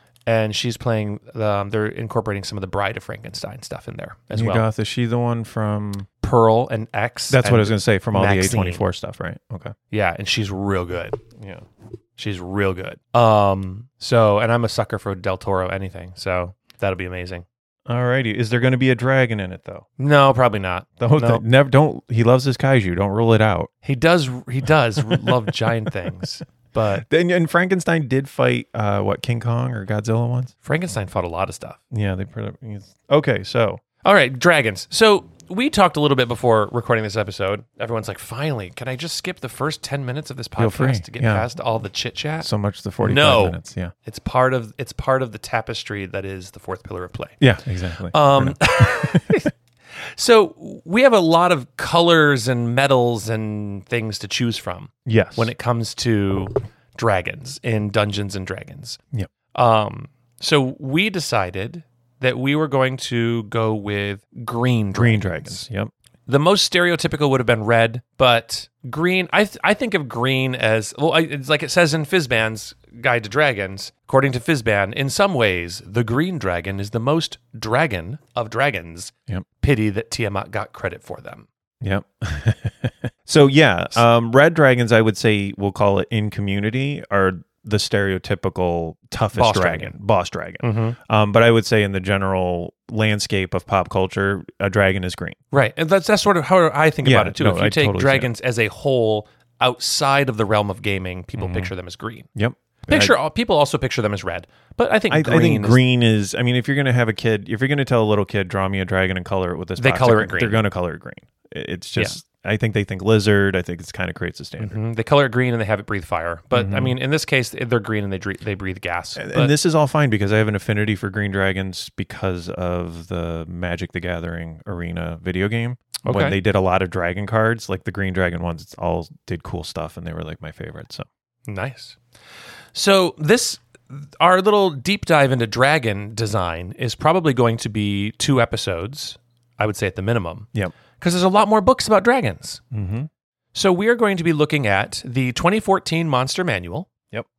and she's playing. Um, they're incorporating some of the Bride of Frankenstein stuff in there as Mia well. Goth, is she the one from? Pearl and X. That's what and- I was going to say. From all Maxine. the A24 stuff, right? Okay. Yeah, and she's real good. Yeah. She's real good. Um. So, and I'm a sucker for Del Toro anything. So that'll be amazing. Alrighty. Is there going to be a dragon in it though? No, probably not. The whole No. thing. Never. Don't. He loves his kaiju. Don't rule it out. He does. He does love giant things, but Then and Frankenstein did fight uh, what King Kong or Godzilla once. Frankenstein fought a lot of stuff. Yeah, they put up. he's- Okay, so All right, dragons. So we talked a little bit before recording this episode. Everyone's like, "Finally, can I just skip the first ten minutes of this free, podcast to get yeah. past all the chit chat?" so much the forty-five No. minutes. Yeah. it's part of it's part of the tapestry that is the fourth pillar of play. Yeah. Exactly. Um, so we have a lot of colors and metals and things to choose from yes. when it comes to dragons in Dungeons and Dragons. Yep. Um, so we decided that we were going to go with green green dragons. dragons. Yep. The most stereotypical would have been red, but green. I th- I think of green as well. I, it's like it says in Fizban's Guide to Dragons. According to Fizban, in some ways, the green dragon is the most dragon of dragons. Yep. Pity that Tiamat got credit for them. Yep. so yeah, um, red dragons. I would say we'll call it in community are the stereotypical toughest Boss dragon, dragon. Mm-hmm. boss dragon. Um, but I would say in the general landscape of pop culture, a dragon is green. Right, and that's that's sort of how I think Yeah, about it too. no, if you I take totally see dragons as a whole outside of the realm of gaming, people Mm-hmm. picture them as green. Yep. Picture all, people also picture them as red, but I think I, green. I think is- green is. I mean, if you're going to have a kid, if you're going to tell a little kid, draw me a dragon and color it with this, They box color of it green. green," They're going to color it green. It- It's Yeah. just. I think they think lizard. I think it's kind of creates a standard. Mhm, They color it green and they have it breathe fire. But I mean, in this case, they're green and they dre- they breathe gas. Mm-hmm. And- Mm-hmm. But- and this is all fine because I have an affinity for green dragons because of the Magic the Gathering arena video game. Okay. When they did a lot of dragon cards, like the green dragon ones, it's all did cool stuff and they were like my favorite. So nice. So this our little deep dive into dragon design is probably going to be two episodes, I would say at the minimum. Yep. Because there's a lot more books about dragons. mm-hmm. So we are going to be looking at the 2014 Monster Manual. Yep.